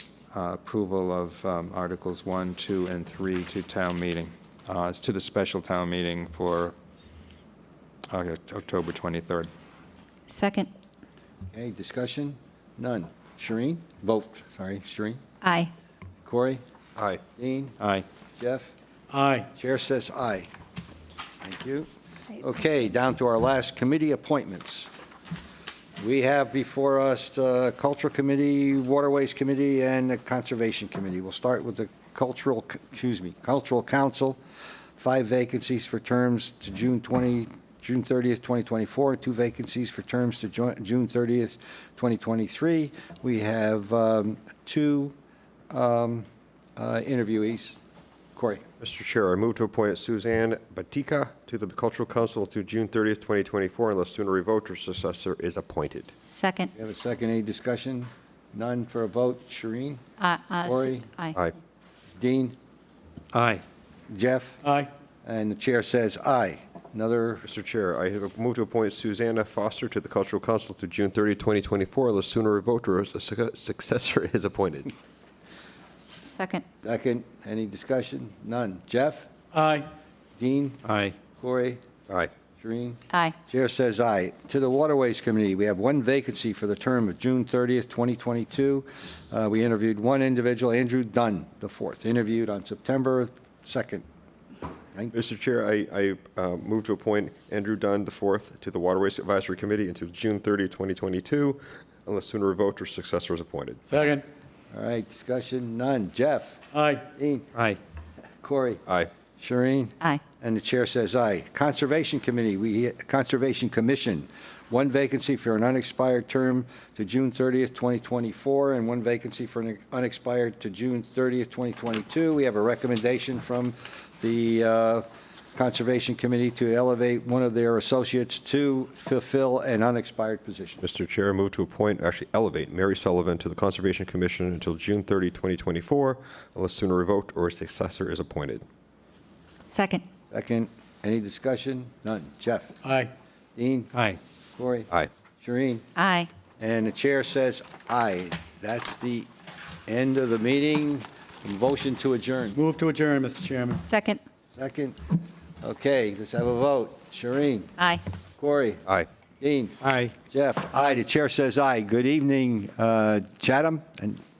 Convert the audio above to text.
uh, approval of um, Articles 1, 2, and 3 to town meeting. Uh, It's to the special town meeting for uh, October 23rd. Second. Okay, discussion? None. Shereen? Vote, sorry, Shereen? Aye. Corey? Aye. Dean? Aye. Jeff? Aye. Chair says aye. Thank you. Okay, down to our last committee appointments. We have before us the Cultural Committee, Waterways Committee, and the Conservation Committee. We'll start with the Cultural, excuse me, Cultural Council, five vacancies for terms to June 20, June 30th, 2024, two vacancies for terms to Jo- June 30th, 2023. We have um, two um, uh, interviewees. Corey? Mr. Chair, I move to appoint Suzanne Batika to the Cultural Council through June 30th, 2024, unless sooner revoked or successor is appointed. Second. We have a second, any discussion? None for a vote, Shereen? Uh, uh, s- Lori? Aye. Aye. Dean? Aye. Jeff? Aye. And the chair says aye. Another, Mr. Chair, I have moved to appoint Susanna Foster to the Cultural Council through June 30th, 2024, unless sooner revoked or a suc- successor is appointed. Second. second, any discussion? None. Jeff? Aye. Dean? Aye. Corey? Aye. Shereen? Aye. Chair says aye. To the Waterways Committee, we have one vacancy for the term of June 30th, 2022. Uh, We interviewed one individual, Andrew Dunn, the fourth, interviewed on September 2nd. Thank- Mr. Chair, I, I uh, move to appoint Andrew Dunn IV to the Waterways Advisory Committee until June 30th, 2022, unless sooner revoked or successor is appointed. Second. All right, discussion? None. Jeff? Aye. Dean? Aye. Corey? Aye. Shereen? Aye. And the chair says aye. Conservation Committee, we, Conservation Commission, one vacancy for an unexpired term to June 30th, 2024, and one vacancy for an unexpired to June 30th, 2022. We have a recommendation from the uh, Conservation Committee to elevate one of their associates to fulfill an unexpired position. Mr. Chair, move to appoint, actually elevate Mary Sullivan to the Conservation Commission until June 30, 2024, unless sooner revoked or a successor is appointed. Second. Second, any discussion? None. Jeff? Aye. Dean? Aye. Corey? Aye. Shereen? Aye. And the chair says aye. That's the end of the meeting. Motion to adjourn. Move to adjourn, Mr. Chairman. Second. Second. Okay, let's have a vote. Shireen, Aye. Corey, Aye. Dean, Aye. Jeff, aye. The chair says aye. Good evening, uh, Chatham, and